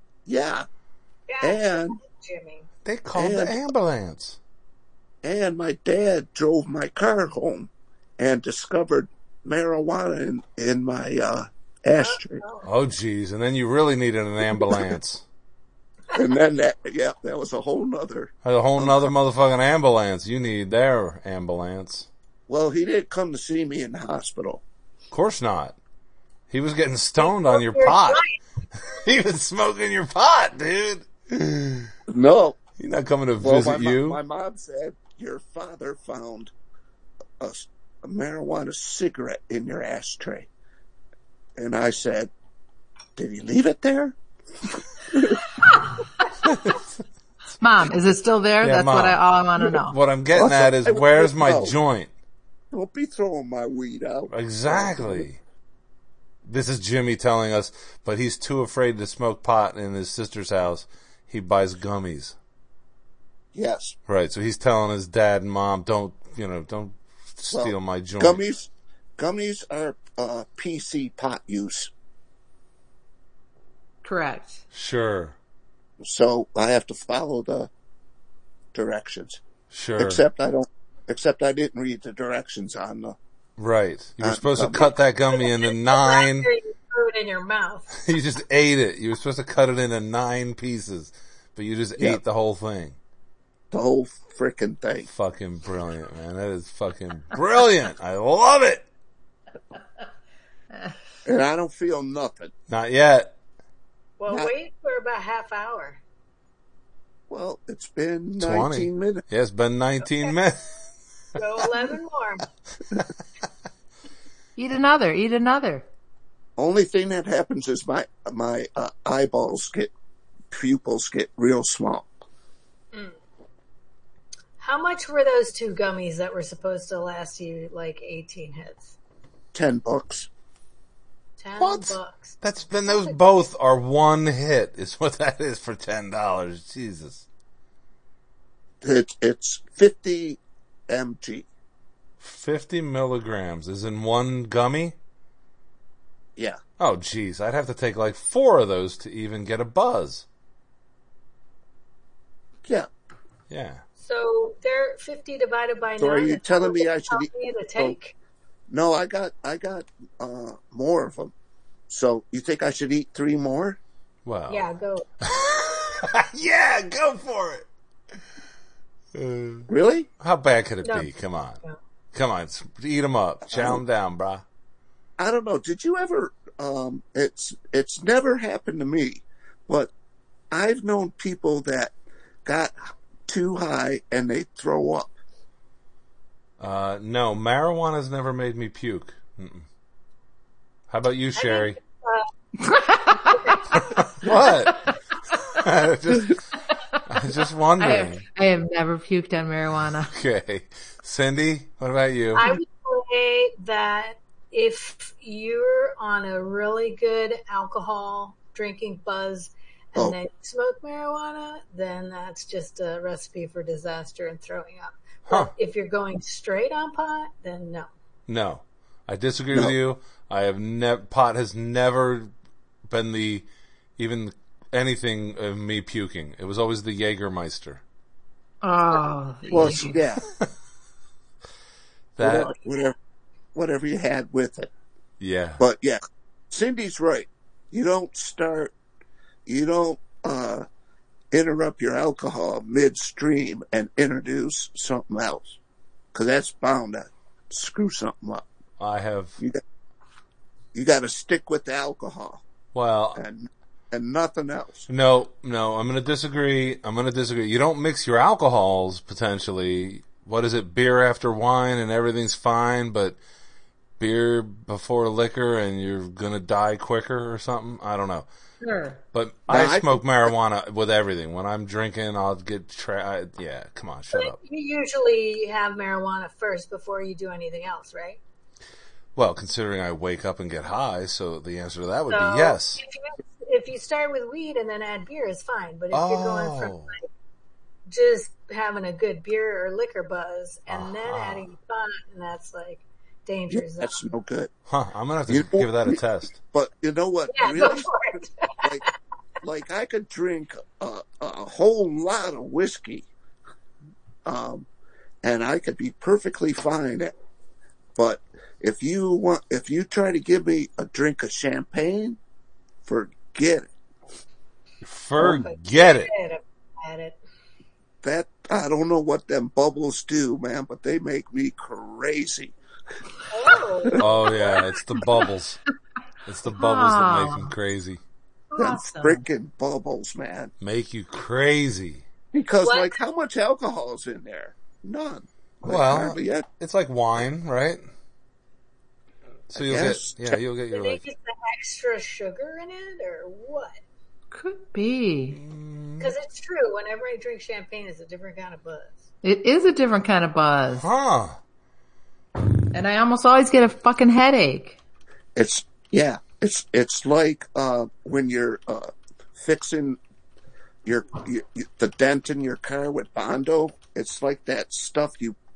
Yeah, Gotcha, and Jimmy. They called the And- ambulance. and my dad drove my car home and discovered marijuana in, in my uh, ashtray. Oh geez, and then you really needed an ambulance. And then that, yeah, that was a whole nother. Had a whole nother motherfucking ambulance. You need their ambulance. Well, he didn't come to see me in the hospital. Of course not. He was getting stoned on your pot. He was smoking your pot, dude. No, He's not coming to Well, my, visit mo- you. my mom said your father found a, s- a marijuana cigarette in your ashtray, and I said, "Did he leave it there?" Mom, is it still there? Yeah, That's Mom. what I all I want to know. What I'm getting Also, at is, I would where's just my know. joint? Don't be throwing my weed out. Exactly. This is Jimmy telling us, but he's too afraid to smoke pot in his sister's house. He buys gummies. Yes, Right, so he's telling his dad and mom, don't, you know, don't steal Well, my joint. gummies. Gummies are uh, PC pot use, Correct. Sure, so I have to follow the directions. sure. Except I don't. Except I didn't read the directions on the. right. You were Uh, supposed gummy. to cut that gummy into nine. After you threw it in your mouth. you just ate it. You were supposed to cut it into nine pieces, but you just Yeah. ate the whole thing. The whole frickin' thing. Fucking brilliant, man. That is fucking brilliant. I love it. And I don't feel nothing. Not yet. Well, Not- wait for about half hour. Well, it's been 20. 19 minutes. Yeah, it's been 19 minutes. Go eleven more. Eat another. Eat another. Only thing that happens is my my uh, eyeballs get pupils get real small. How much were those two gummies that were supposed to last you like eighteen hits? Ten bucks. Ten What? bucks. That's been those both are one hit is what that is for $10. Jesus. It, it's fifty mg. 50 milligrams is in one gummy? Yeah, Oh, jeez. I'd have to take like four of those to even get a buzz. yeah. Yeah. So they're fifty divided by So nine. are you is telling what me they I should Oh. tell eat- me to take? No, I got I got uh more of them. So you think I should eat three more? Well. Yeah, go. Oh. yeah, go for it. Uh, Really? how bad could it No. be? Come on. No. Um, Come on. s- Eat them up. Chow them down, brah. I don't know. Did you ever? Um, it's it's never happened to me, but I've known people that got too high and they throw up. Uh, no, marijuana's never made me puke. Mm-mm. How about you, Sherry? what? I just, I just I have, wondering. I have never puked on marijuana. Okay, Cindy, what about you? I would say that if you're on a really good alcohol drinking buzz and Oh. then you smoke marijuana, then that's just a recipe for disaster and throwing up. Huh. But if you're going straight on pot, then no. No, I disagree No. with you. I have never pot has never been the even anything of me puking. It was always the Jägermeister. Oh, Well, yeah. yeah, That whatever, whatever you had with it. yeah, But yeah, Cindy's right. You don't start, you don't uh, interrupt your alcohol midstream and introduce something else, because that's bound to screw something up. I have. You got, you got to stick with the alcohol Well, and and nothing else. No, no, I'm going to disagree. I'm going to disagree. You don't mix your alcohols potentially. What is it? Beer after wine and everything's fine, but beer before liquor and you're going to die quicker or something. I don't know. Sure. But No, I I- smoke marijuana with everything. When I'm drinking, I'll get tra- I, yeah, come on, shut up. You usually have marijuana first before you do anything else, right? Well, considering I wake up and get high, so the answer to that would So be yes. If you, if you start with weed and then add beer, it's fine. But if you're going from Oh, like, just having a good beer or liquor buzz and then Uh-huh. adding pot, and that's like Yeah, dangerous. that's no good. huh, I'm going to You have to don't- give that a test. But you know what? yeah, go really, for it. like, like I could drink a, a whole lot of whiskey, um, and I could be perfectly fine. At, but if you want, if you try to give me a drink of champagne, forget it. Forget it. Forget about it. That I don't know what them bubbles do, man, but they make me crazy. Oh, Oh yeah, it's the bubbles. It's the bubbles that make them crazy. Awesome. Them freaking bubbles, man. Make you crazy. Because What? like, how much alcohol is in there? None. Like, Well, hardly any. It's like wine, right? So you'll guess. get yeah, you'll get your did they like get the extra sugar in it or what? Could be. Because it's true. Whenever I drink champagne, it's a different kind of buzz. It is a different kind of buzz. huh. And I almost always get a fucking headache. It's yeah. It's it's like uh, when you're uh, fixing your, your the dent in your car with Bondo. It's like that stuff you